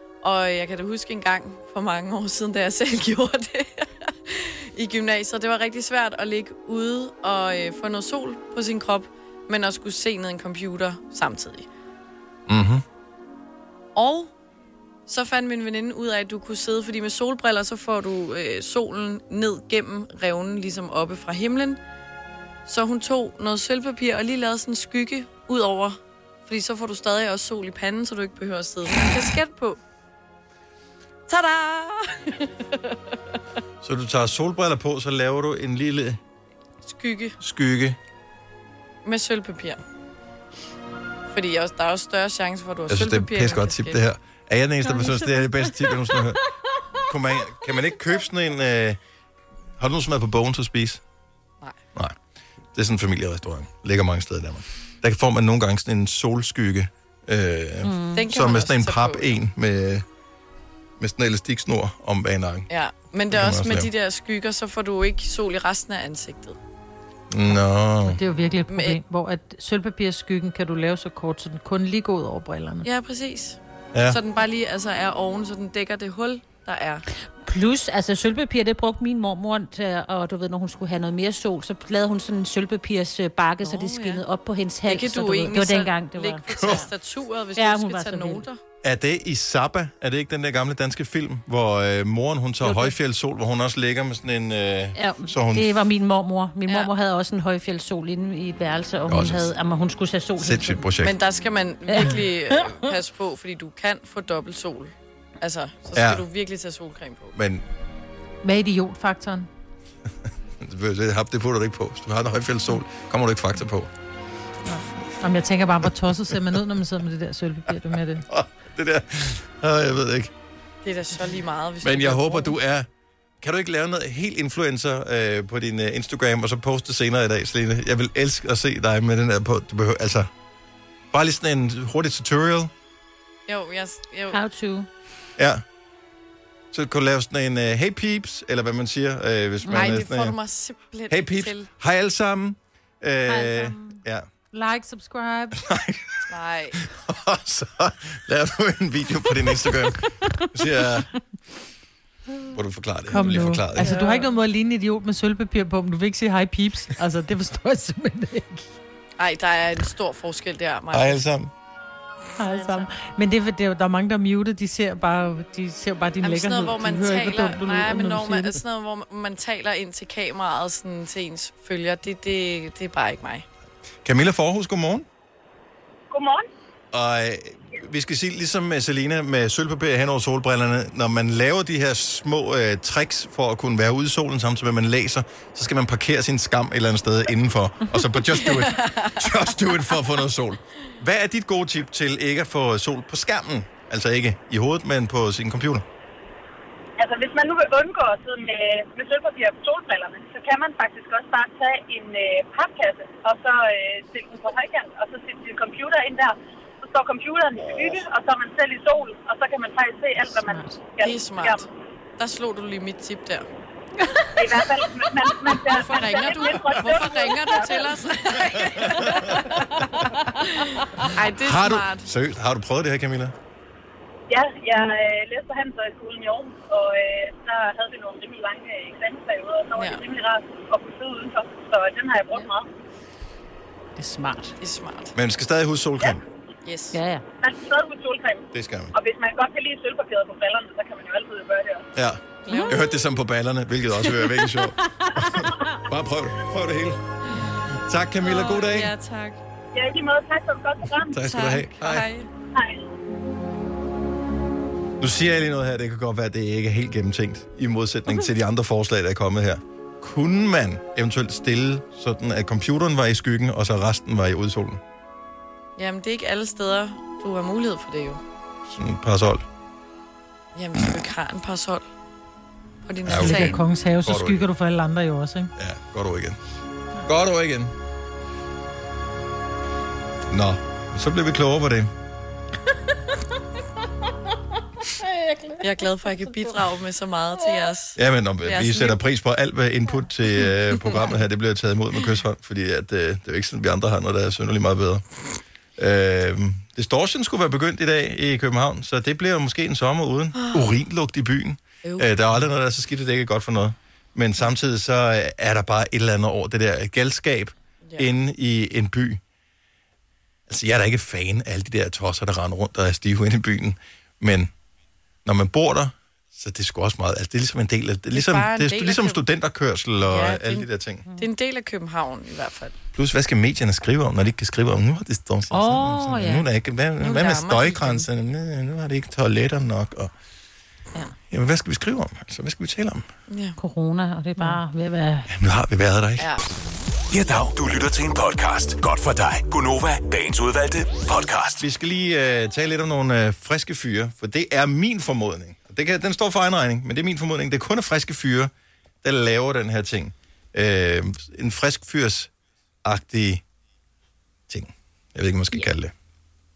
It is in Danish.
Og jeg kan da huske en gang for mange år siden, da jeg selv gjorde det i gymnasiet. Det var rigtig svært at ligge ude og øh, få noget sol på sin krop, men at skulle se ned i en computer samtidig. Mm-hmm. Og så fandt min veninde ud af, at du kunne sidde, fordi med solbriller, så får du øh, solen ned gennem revnen, ligesom oppe fra himlen. Så hun tog noget sølvpapir og lige lavede sådan en skygge ud over, fordi så får du stadig også sol i panden, så du ikke behøver at sidde med en kasket på. Tada! Så du tager solbriller på, så laver du en lille Skygge skygge. med sølvpapir. Fordi også, der er også større chance for, at du har Jeg synes, det er sølvpapir. et pisse godt tip, det her. Er jeg den eneste, der synes, det er det bedste tip, jeg nogensinde har hørt? Kunne man, kan man ikke købe sådan en... Øh... Har du nogensinde været på Bogen til at spise? Nej. Nej. Det er sådan en familierestaurant. Ligger mange steder i Danmark. Der får man nogle gange sådan en solskygge, øh, mm. Den kan som man er også sådan en tage pap på. en med, med sådan en elastiksnor om bag nakken. Ja, men det er også også med lave. de der skygger, så får du ikke sol i resten af ansigtet. Nå. Det er jo virkelig et problem, hvor at sølvpapirskyggen kan du lave så kort, så den kun lige går ud over brillerne. Ja, præcis. Ja. Så den bare lige altså, er oven, så den dækker det hul, der er. Plus, altså sølvpapir, det brugte min mormor til, og du ved, når hun skulle have noget mere sol, så lavede hun sådan en sølvpapirs bakke, så det skinnede op på hendes hals. Det kan så du, ved, egentlig det var dengang, det var. på tastaturet, hvis Ja, ja, hun du skal tage noter. Er det i Sabba? Er det ikke den der gamle danske film, hvor øh, moren hun tager det- højfjeldssol, hvor hun også ligger med sådan en... Øh, Ja, så hun det var min mormor. Min mormor havde også en højfjeldssol inde i et værelse, og hun, Også havde, jamen, hun skulle tage sol. sindssygt projekt. Men der skal man virkelig øh, passe på, fordi du kan få dobbelt sol. Altså, så skal Ja. ja. du virkelig tage solcreme på. Men Hvad er idiotfaktoren? det, putter du ikke på. Hvis du har en højfjeldssol, kommer du ikke faktor på. Jamen, jeg tænker bare, hvor tosset ser man ud, når man sidder med det der sølvpapir, du med det. Det der... Øh, jeg ved ikke. Det er da så lige meget, hvis Men jeg håber, du er... Kan du ikke lave noget helt influencer øh, på din øh, Instagram, og så poste senere i dag, Selene? Jeg vil elske at se dig med den der på. Du behøver, altså... Bare lige sådan en hurtig tutorial. Jo, jeg, jo. How to. Ja. Så kan du lave sådan en uh, hey peeps, eller hvad man siger, øh, hvis man Nej, det får du mig simpelthen Hey peeps, til. hej alle sammen. Øh, alle sammen. Ja. Like, subscribe. Nej. Og så laver du en video på din Instagram. Du siger, hvor du forklarer det. Kom du lige nu. forklaret det. Altså, du har ikke noget måde at ligne en idiot med sølvpapir på, men du vil ikke sige hej peeps. Altså, det forstår jeg simpelthen ikke. Nej, der er en stor forskel der, Maja. Hej alle sammen. Hej sammen. Men det er, det er, der er mange, der er muted. De ser bare, de ser bare din Jamen, sådan lækkerhed. noget, hvor man de hører ikke, hvor taler, nej, men når man, sådan noget, hvor man taler ind til kameraet sådan, til ens følger, det, det, det er bare ikke mig. Camilla Forhus, godmorgen. Godmorgen. Og øh, vi skal sige, ligesom med Selina med sølvpapir hen over solbrillerne, når man laver de her små øh, tricks for at kunne være ude i solen, samtidig med man læser, så skal man parkere sin skam et eller andet sted indenfor, og så på Just Do It. Just Do It for at få noget sol. Hvad er dit gode tip til ikke at få sol på skærmen? Altså ikke i hovedet, men på sin computer. Altså, hvis man nu vil undgå at sidde med, med sølvpapir på solbrillerne, så kan man faktisk også bare tage en øh, papkasse, og så øh, stille den på højkant, og så sætte sin computer ind der. Så står computeren i skygge, og så er man selv i sol, og så kan man faktisk se alt, hvad man skal. Det er smart. Der slog du lige mit tip der. I hvert fald, man, man, man, Hvorfor ringer du? Hvorfor ringer du til os? Ej, det er har du, smart. seriøst, har du prøvet det her, Camilla? Ja, jeg øh, læste på Handelshøjskolen i Aarhus, og øh, der havde vi nogle rimelig lange øh, eksamensperioder, og så var ja. det rimelig rart at kunne sidde udenfor. Så den har jeg brugt meget. Det er smart. Det er smart. Men man skal stadig huske solcreme. Yes. Ja, ja. Man skal stadig huske solcreme. Det skal man. Og hvis man godt kan lide sølvpapiret på brillerne, så kan man jo altid gøre det også. Ja. Jeg hørte det som på ballerne, hvilket også vil være virkelig sjovt. Bare prøv det. Prøv det hele. Tak, Camilla. God dag. Ja, tak. Ja, i lige måde. Tak for et godt program. Tak skal du have. Hej. Hej. Hej. Nu siger jeg lige noget her, det kan godt være, at det ikke er helt gennemtænkt, i modsætning til de andre forslag, der er kommet her. Kunne man eventuelt stille sådan, at computeren var i skyggen, og så resten var i udsolen? Jamen, det er ikke alle steder, du har mulighed for det jo. Sådan en parasol. Jamen, hvis du ikke har en parasol på din Ja, okay. okay. kongens have, så skygger du for alle andre jo også, ikke? Ja, godt ord igen. Godt ord igen. Nå, så bliver vi klogere på det. Jeg er glad for, at jeg kan bidrage med så meget til jeres... Ja, men om, jeres vi sætter pris på alt, hvad input til øh, programmet her, det bliver taget imod med kysshånd, fordi at, øh, det er jo ikke sådan, vi andre har noget, der er synderligt meget bedre. Øh, Distortion skulle være begyndt i dag i København, så det bliver jo måske en sommer uden urinlugt i byen. Øh, der er aldrig noget, der er så skidt, at det ikke er godt for noget. Men samtidig så øh, er der bare et eller andet over det der galskab ja. inde i en by. Altså, jeg er da ikke fan af alle de der tosser, der render rundt og er stive inde i byen. Men når man bor der, så det er sgu også meget... Altså, det er ligesom en del af... Det er ligesom, bare en det er, del af ligesom studenterkørsel og Ja, det er alle en- de der ting. Det er en del af København i hvert fald. Plus, hvad skal medierne skrive om, når de ikke kan skrive om, nu har det stået sådan, sådan, ja. nu er der ikke, hvad, Nu hvad med nu, nu har det ikke toiletter nok, og ja. jamen, hvad skal vi skrive om? Altså, hvad skal vi tale om? Ja. Corona, og det er bare ved at være... Nu har vi været der, ikke? Ja. Ja, dag. Du lytter til en podcast. Godt for dig. Gunova, dagens udvalgte podcast. Vi skal lige uh, tale lidt om nogle uh, friske fyre, for det er min formodning. Det kan, den står for egen regning, men det er min formodning. Det er kun er friske fyre, der laver den her ting. Uh, en frisk fyrs-agtig ting. Jeg ved ikke, hvad man skal yeah. kalde det.